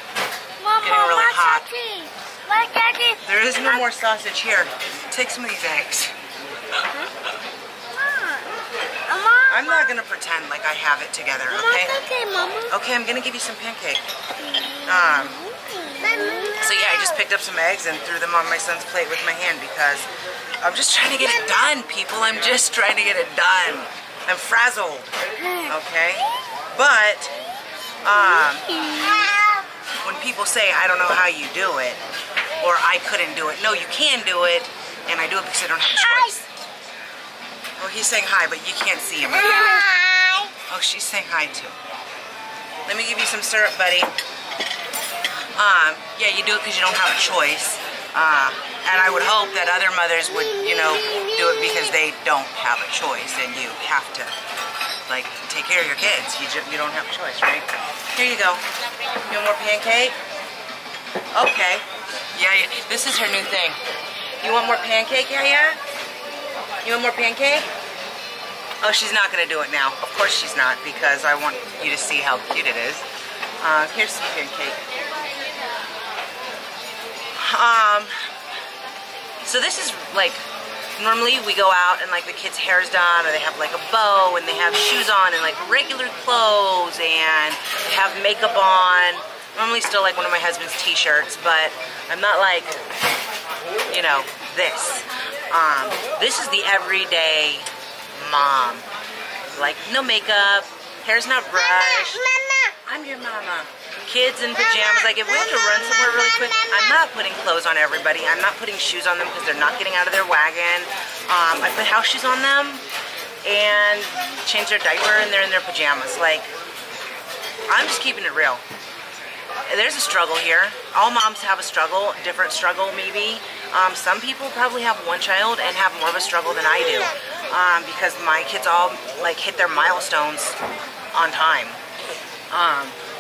getting really hot. There is no more sausage here. Take some of these eggs. I'm not gonna pretend like I have it together, okay? okay, Mama. Okay, I'm gonna give you some pancake. Um, so yeah, I just picked up some eggs and threw them on my son's plate with my hand because I'm just trying to get it done, people. I'm just trying to get it done. I'm frazzled, okay? But, um, when people say, I don't know how you do it, or I couldn't do it, no, you can do it, and I do it because I don't have a choice. Oh, he's saying hi, but you can't see him. Hi. Oh, she's saying hi too. Let me give you some syrup, buddy. Um, yeah, you do it because you don't have a choice. Uh, and I would hope that other mothers would, you know, do it because they don't have a choice and you have to, like, take care of your kids. You, you don't have a choice, right? Here you go. You want more pancake? Okay. Yeah, yeah, this is her new thing. You want more pancake, yeah, yeah? You want more pancake? Oh, she's not gonna do it now. Of course she's not, because I want you to see how cute it is. Uh, here's some pancake. Um, so this is like, normally we go out and like the kids' hair is done, or they have like a bow, and they have shoes on, and like regular clothes, and have makeup on. Normally still like one of my husband's t-shirts, but I'm not like, you know, this. Um, this is the everyday mom. Like, no makeup, hair's not brushed. Mama. I'm your mama. Kids in pajamas. Like, if we have to run somewhere really quick, I'm not putting clothes on everybody. I'm not putting shoes on them because they're not getting out of their wagon. Um, I put house shoes on them and change their diaper and they're in their pajamas. Like, I'm just keeping it real. There's a struggle here. All moms have a struggle, different struggle maybe. Um, some people probably have one child and have more of a struggle than I do um, because my kids all like hit their milestones on time. Um,